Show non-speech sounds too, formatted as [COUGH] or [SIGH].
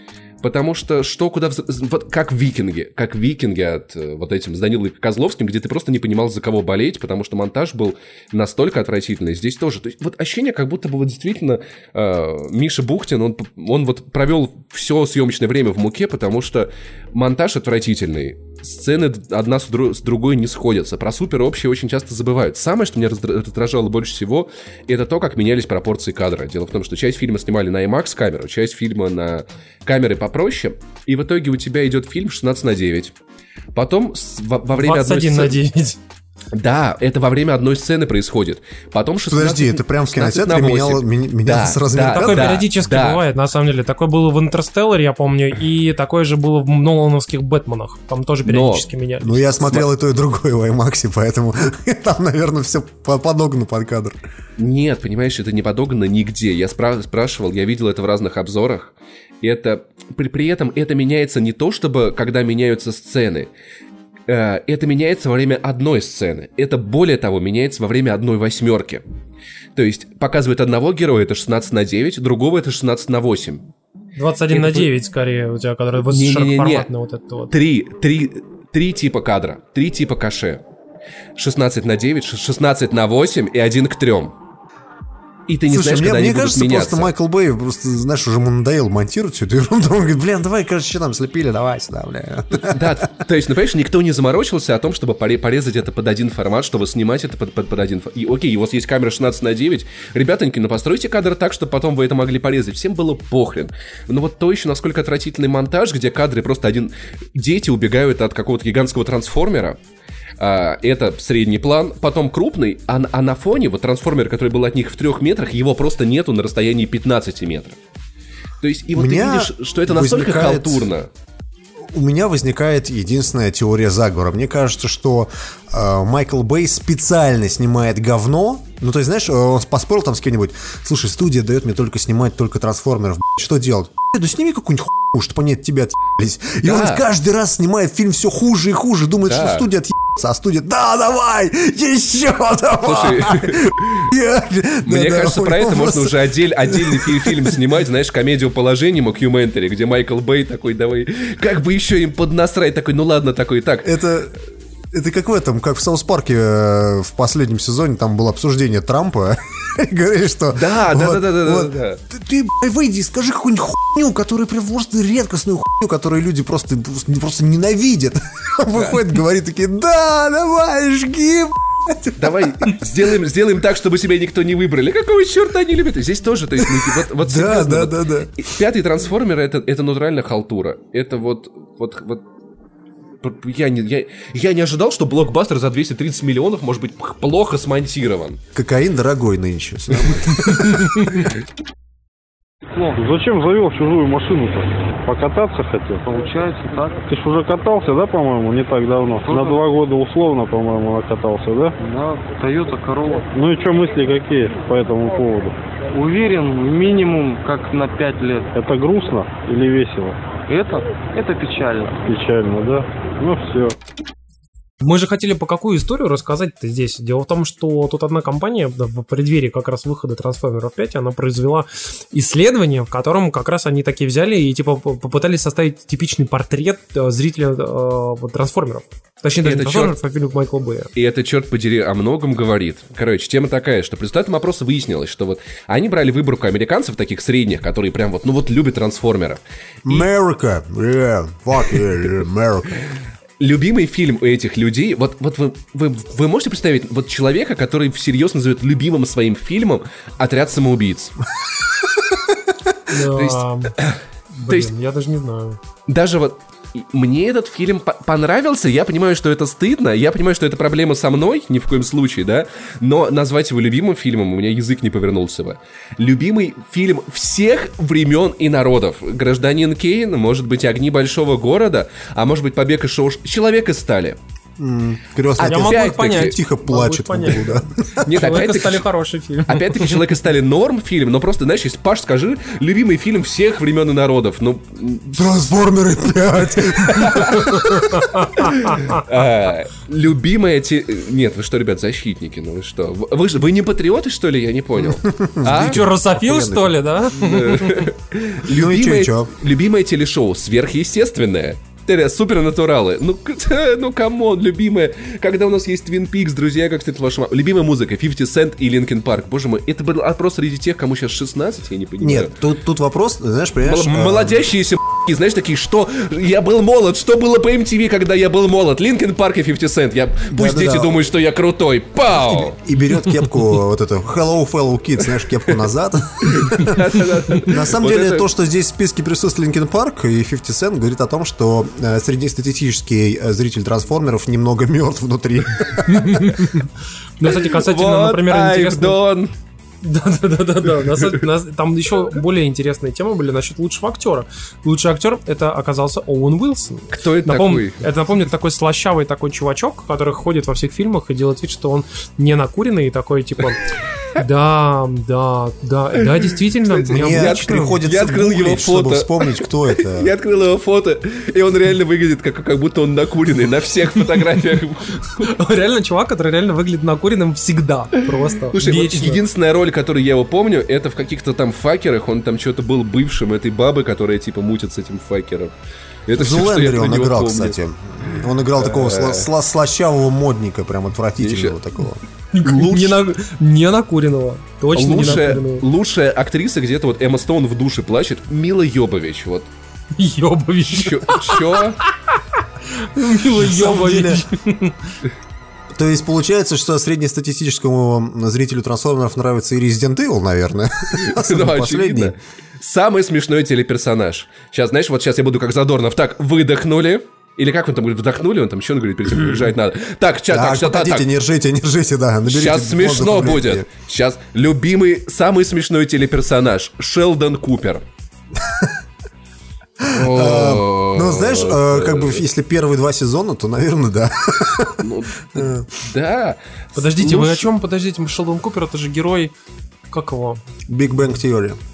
Потому что что куда... Вот как викинги. Как викинги от э, вот этим с Данилой Козловским, где ты просто не понимал, за кого болеть, потому что монтаж был настолько отвратительный. Здесь тоже. То есть вот ощущение, как будто бы вот действительно э, Миша Бухтин, он, он вот провел все съемочное время в муке, потому что монтаж отвратительный. Сцены одна с, дру- с другой не сходятся. Про супер общее очень часто забывают. Самое, что меня раздра- раздражало больше всего, это то, как менялись пропорции кадра. Дело в том, что часть фильма снимали на IMAX камеру, часть фильма на камеры попроще, и в итоге у тебя идет фильм 16 на 9. Потом во, во время одной 21 на сцены- 9. Да, это во время одной сцены происходит. Потом 16 Подожди, это прям в 16 кинотеатре на меняло- 8. ми- менялось Да, размер да, кадра? Такое да, периодически да. бывает, на самом деле. Такое было в Интерстелларе, я помню, и такое же было в Нолановских Бэтменах. Там тоже периодически меняли. Ну, я смотрел и то, и другое в IMAX, поэтому [LAUGHS] там, наверное, все подогнано под кадр. Нет, понимаешь, это не подогнано нигде. Я спра- спрашивал, я видел это в разных обзорах. И это при, при этом это меняется не то, чтобы когда меняются сцены. Э, это меняется во время одной сцены. Это более того меняется во время одной восьмерки. То есть показывает одного героя это 16 на 9, другого это 16 на 8. 21 на это- 9 скорее у тебя, который вот Не-не-не-не. широкоформатный вот это вот. Три, три, три типа кадра, три типа каше. 16 на 9, ш- 16 на 8 и один к трем. И ты не Слушай, знаешь, мне, когда мне они будут кажется, меняться. просто Майкл Бэй, просто, знаешь, уже ему надоело монтировать всю эту ерунду. Он говорит, блин, давай, короче, что там слепили, давайте, да, бля. Да, то есть, ну, понимаешь, никто не заморочился о том, чтобы поре- порезать это под один формат, чтобы снимать это под, под, под один формат. И окей, у вас есть камера 16 на 9, ребятоньки, ну постройте кадр так, чтобы потом вы это могли порезать. Всем было похрен. Но вот то еще, насколько отвратительный монтаж, где кадры просто один... Дети убегают от какого-то гигантского трансформера, а, это средний план, потом крупный, а, на- а на фоне, вот трансформер, который был от них в трех метрах, его просто нету на расстоянии 15 метров. То есть, и вот меня ты видишь, что это настолько возникает- халтурно. У меня возникает единственная теория заговора. Мне кажется, что э, Майкл Бэй специально снимает говно. Ну, то есть, знаешь, э, он поспорил там с кем-нибудь. Слушай, студия дает мне только снимать только трансформеров. Что делать? «Б***ь, Да сними какую-нибудь хуйню, чтобы они от тебя отъебались. И Да. он каждый раз снимает фильм все хуже и хуже. Думает, Да. что студия отъебется. А студия, да, давай, еще давай. Слушай, Мне кажется, про это можно уже отдель- отдельный фи- фильм снимать, знаешь, комедию положения Мокюментари, где Майкл Бэй такой, давай, как бы еще им поднасрать, такой, ну ладно, такой, так. Это, это как в этом, как в Саус Парке э, в последнем сезоне, там было обсуждение Трампа. [LAUGHS] Говорили, что... Да, да, да, да, да. Ты, выйди скажи какую-нибудь хуйню, которую прям просто редкостную хуйню, которую люди просто, просто, ненавидят. [LAUGHS] Выходит, говорит такие, да, давай, жги, б***ь». Давай сделаем, сделаем так, чтобы себя никто не выбрали. Какого черта они любят? Здесь тоже, то есть, ну, вот, вот Да, серьезно, да, вот да, да. Пятый трансформер это, это натурально халтура. Это вот, вот, вот я не, я, я не ожидал, что блокбастер за 230 миллионов может быть плохо смонтирован. Кокаин дорогой нынче. Зачем завел чужую машину-то? Покататься хотел? Получается так. Ты ж уже катался, да, по-моему, не так давно? На два года условно, по-моему, накатался, да? Да, Toyota Corolla. Ну и что мысли какие по этому поводу? Уверен, минимум как на 5 лет. Это грустно или весело? Это? Это печально. Печально, да? Ну все. Мы же хотели по какую историю рассказать-то здесь. Дело в том, что тут одна компания да, в преддверии как раз выхода Трансформеров 5, она произвела исследование, в котором как раз они такие взяли и типа попытались составить типичный портрет э, зрителя э, Трансформеров. Точнее, даже не Это Трансформеров, а фильмов Майкла Бэя. И это, черт подери, о многом говорит. Короче, тема такая, что по результатам опроса выяснилось, что вот они брали выборку американцев таких средних, которые прям вот, ну вот любят трансформеров. America, yeah, fuck yeah, America. Любимый фильм у этих людей, вот, вот вы, вы, вы можете представить вот человека, который всерьез назовет любимым своим фильмом «Отряд самоубийц». То есть- Блин, я даже не знаю. Даже вот мне этот фильм по- понравился, я понимаю, что это стыдно, я понимаю, что это проблема со мной, ни в коем случае, да, но назвать его любимым фильмом у меня язык не повернулся бы. Любимый фильм всех времен и народов. Гражданин Кейн, может быть, Огни большого города, а может быть, Побег из Шоуш... Человек из стали. Крестный Я могу их опять-таки понять. Тихо Могу плачет их в понять. углу, да. [LAUGHS] Нет, опять-таки, стали хороший фильм. [LAUGHS] Опять-таки, «Человека стали норм» фильм, но просто, знаешь, если Паш, скажи, любимый фильм всех времен и народов. Ну, Трансформеры 5. [LAUGHS] а, любимая... те- Нет, вы что, ребят, защитники, ну вы что? Вы, же- вы не патриоты, что ли? Я не понял. А? Ты что, русофил, что ли, да? Любимое, чё? любимое телешоу «Сверхъестественное». Теля, супернатуралы. Ну, к- [LAUGHS] ну, камон, любимая. Когда у нас есть Twin Peaks, друзья, как встретил вашу маму. Любимая музыка, 50 Cent и Линкен Парк. Боже мой, это был опрос среди тех, кому сейчас 16, я не понимаю. Нет, тут, тут вопрос, знаешь, понимаешь... Мол- э, Молодящиеся [LAUGHS] знаешь, такие, что я был молод, что было по MTV, когда я был молод? Линкен Парк и 50 Cent. Я, пусть Да-да-да. дети думают, что я крутой. Пау! И берет кепку, [LAUGHS] вот эту Hello Fellow Kids, знаешь, кепку назад. На самом деле, то, что здесь в списке присутствует Линкен Парк и 50 Cent, говорит о том, что э, среднестатистический э, зритель трансформеров немного [LAUGHS] мертв внутри. [LAUGHS] Ну, кстати, касательно, например, интересно... [LAUGHS] Да-да-да-да. Там еще более интересные темы были насчет лучшего актера. Лучший актер это оказался Оуэн Уилсон. Кто это Напом- такой? Это напомнит такой слащавый такой чувачок, который ходит во всех фильмах и делает вид, что он не накуренный и такой типа. Да, да, да, да, действительно, Мне приходится я открыл его гуглить, чтобы фото. вспомнить, кто это. [LAUGHS] Я открыл его фото, и он реально выглядит, как, как будто он накуренный на всех фотографиях. Реально чувак, который реально выглядит накуренным всегда. Просто. Слушай, вот единственная роль, которую я его помню, это в каких-то там факерах. Он там что-то был бывшим этой бабы, которая типа мутит с этим факером. Это В всё, что я он играл, помню. кстати. Он играл такого сла- сла- слащавого модника, прям отвратительного Еще- такого. Не, на- не накуренного. Точно не Лучшая, накуренного. лучшая актриса где-то вот Эмма Стоун в душе плачет. Мила Йобович, вот. Ёбович. Чё? чё? Мила Ёбович. То есть получается, что среднестатистическому зрителю трансформеров нравится и Resident Evil, наверное. [LAUGHS] Ну, Особенно последний. очевидно. Самый смешной телеперсонаж. Сейчас, знаешь, вот сейчас я буду как Задорнов. Так, выдохнули. Или как он там говорит, вдохнули, он там еще он говорит, перед тем, как надо. Так, сейчас, так, сейчас, так, так. не ржите, не ржите, да. Сейчас смешно будет. Сейчас любимый, самый смешной телеперсонаж Шелдон Купер. [LAUGHS] Ну, знаешь, э, как бы если первые два сезона, то, наверное, да. [LAUGHS] Да. Подождите, вы о чем? Подождите, Шелдон Купер, это же герой... Как его? Big Bang Theory.